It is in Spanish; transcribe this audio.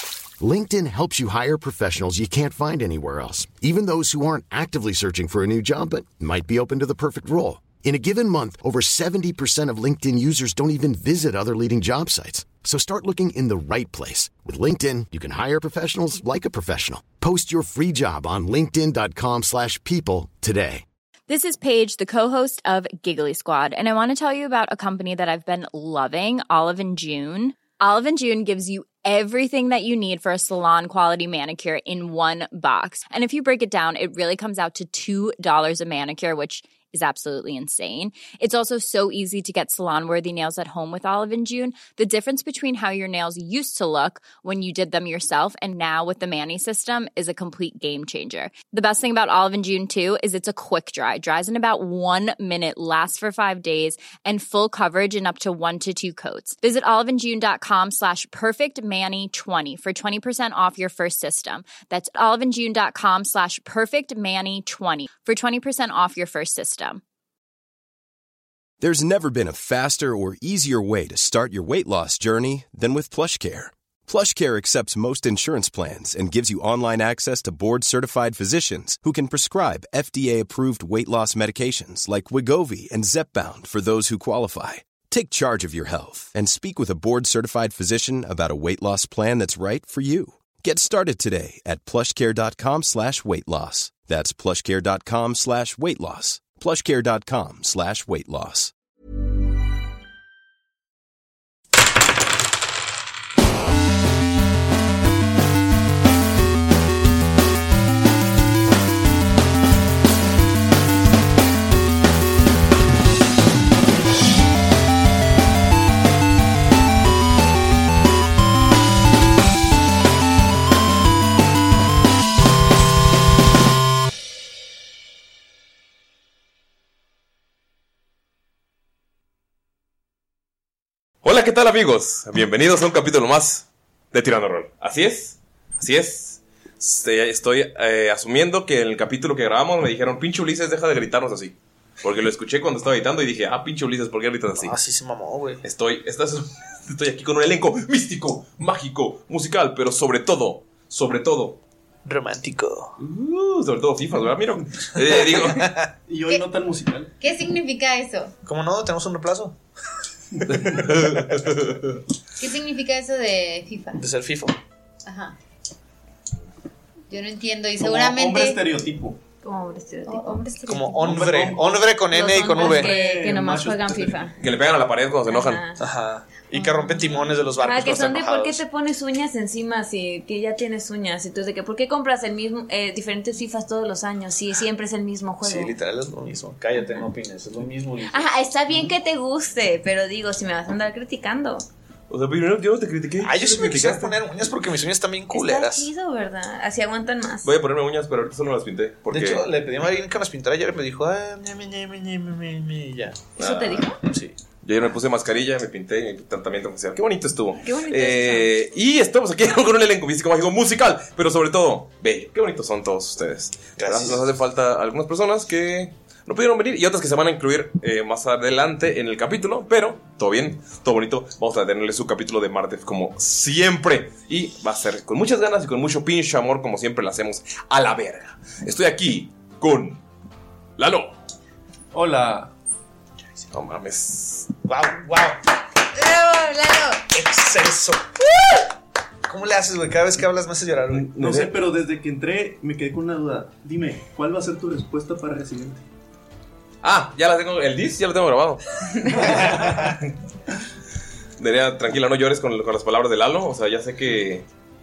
LinkedIn helps you hire professionals you can't find anywhere else, even those who aren't actively searching for a new job but might be open to the perfect role. In a given month, over 70% of LinkedIn users don't even visit other leading job sites. So start looking in the right place. With LinkedIn, you can hire professionals like a professional. Post your free job on linkedin.com/people slash people today. This is Paige, the co-host of Giggly Squad, and I want to tell you about a company that I've been loving, Olive and June. Olive and June gives you everything that you need for a salon quality manicure in one box. And if you break it down, it really comes out to $2 a manicure, which is absolutely insane. It's also so easy to get salon worthy nails at home with Olive and June. The difference between how your nails used to look when you did them yourself and now with the Manny system is a complete game changer. The best thing about Olive and June, too, is it's a quick dry. It dries in about one minute, lasts for five days, and full coverage in up to one to two coats. Visit oliveandjune.com slash perfectmanny20 for 20% off your first system. That's oliveandjune.com slash perfectmanny20 for 20% off your first system. There's never been a faster or easier way to start your weight loss journey than with PlushCare. PlushCare accepts most insurance plans and gives you online access to board-certified physicians who can prescribe FDA-approved weight loss medications like Wigovi and Zepbound for those who qualify. Take charge of your health and speak with a board-certified physician about a weight loss plan that's right for you. Get started today at plushcare.com slash weight loss. That's plushcare.com slash weight loss. plushcare.com slash weight loss. Hola, ¿qué tal amigos? Bienvenidos a un capítulo más de Tirando Rol. Así es, así es. Este, Estoy eh, asumiendo que en el capítulo que grabamos me dijeron, pinche Ulises, deja de gritarnos así. Porque lo escuché cuando estaba editando y dije, ah, pinche Ulises, ¿por qué gritas así? Así Ah, se mamó, güey. Estoy, estás- estoy aquí con un elenco místico, mágico, musical, pero sobre todo, sobre todo, Romántico. uh, sobre todo FIFA, ¿verdad? Mira, eh, digo, Y hoy no tan musical. ¿Qué significa eso? ¿Cómo no? ¿Tenemos un reemplazo? ¿Qué significa eso de FIFA? De ser FIFO. Pues Ajá. Yo no entiendo y Como Hombre seguramente... estereotipo. Como hombre estereotipo. Oh, hombre estereotipo. Como hombre. Hombre con N y Los con hombres V. Que, que nomás Machos juegan estereotipos. FIFA. que le pegan a la pared cuando se enojan. Ajá. Ajá. Y que rompen timones de los barcos. Ah, que cuando son de están por qué te enojados. pones uñas encima si ti- ya tienes uñas. Entonces, de que por qué compras el mismo, eh, diferentes FIFAs todos los años si siempre es el mismo juego. Ah. Sí, literal es lo mismo. Cállate, no opines. Es lo mismo. Ajá, está bien que te guste, pero digo, si me vas a andar criticando. O sea, pero yo no- yo no te critiqué. Ah, yo sí me quisiera poner criticaste. uñas porque mis uñas están bien Está culeras. chido, ¿verdad? Así aguantan más. Voy a ponerme uñas, pero ahorita solo las pinté. Porque... De hecho, le pedí a alguien que las pintara ayer y me dijo, ah, ña, ña, ña, ña, ña, ña, ña, y ya. ¿Eso Ah. te dijo? Sí. Yo ayer me puse mascarilla, me pinté y tratamiento facial. Qué bonito estuvo. Qué bonito Eh, y estamos aquí con un elenco físico mágico musical, pero sobre todo, bello. Qué bonitos son todos ustedes. Gracias. Nos hace falta algunas personas que no pudieron venir y otras que se van a incluir eh, más adelante en el capítulo, pero todo bien, todo bonito. Vamos a tenerle su capítulo de martes como siempre. Y va a ser con muchas ganas y con mucho pinche amor, como siempre lo hacemos a la verga. Estoy aquí con Lalo. Hola. No mames. Wow, wow. ¡Bravo, Lalo! Exceso. ¿Cómo le haces, güey? Cada vez que hablas me hace llorar, güey. No sé, pero desde que entré me quedé con una duda. Dime, ¿cuál va a ser tu respuesta para residente? Ah, ya la tengo, el dis ya lo tengo grabado. Diría, tranquila, no llores con, con las palabras de Lalo. O sea, ya sé que,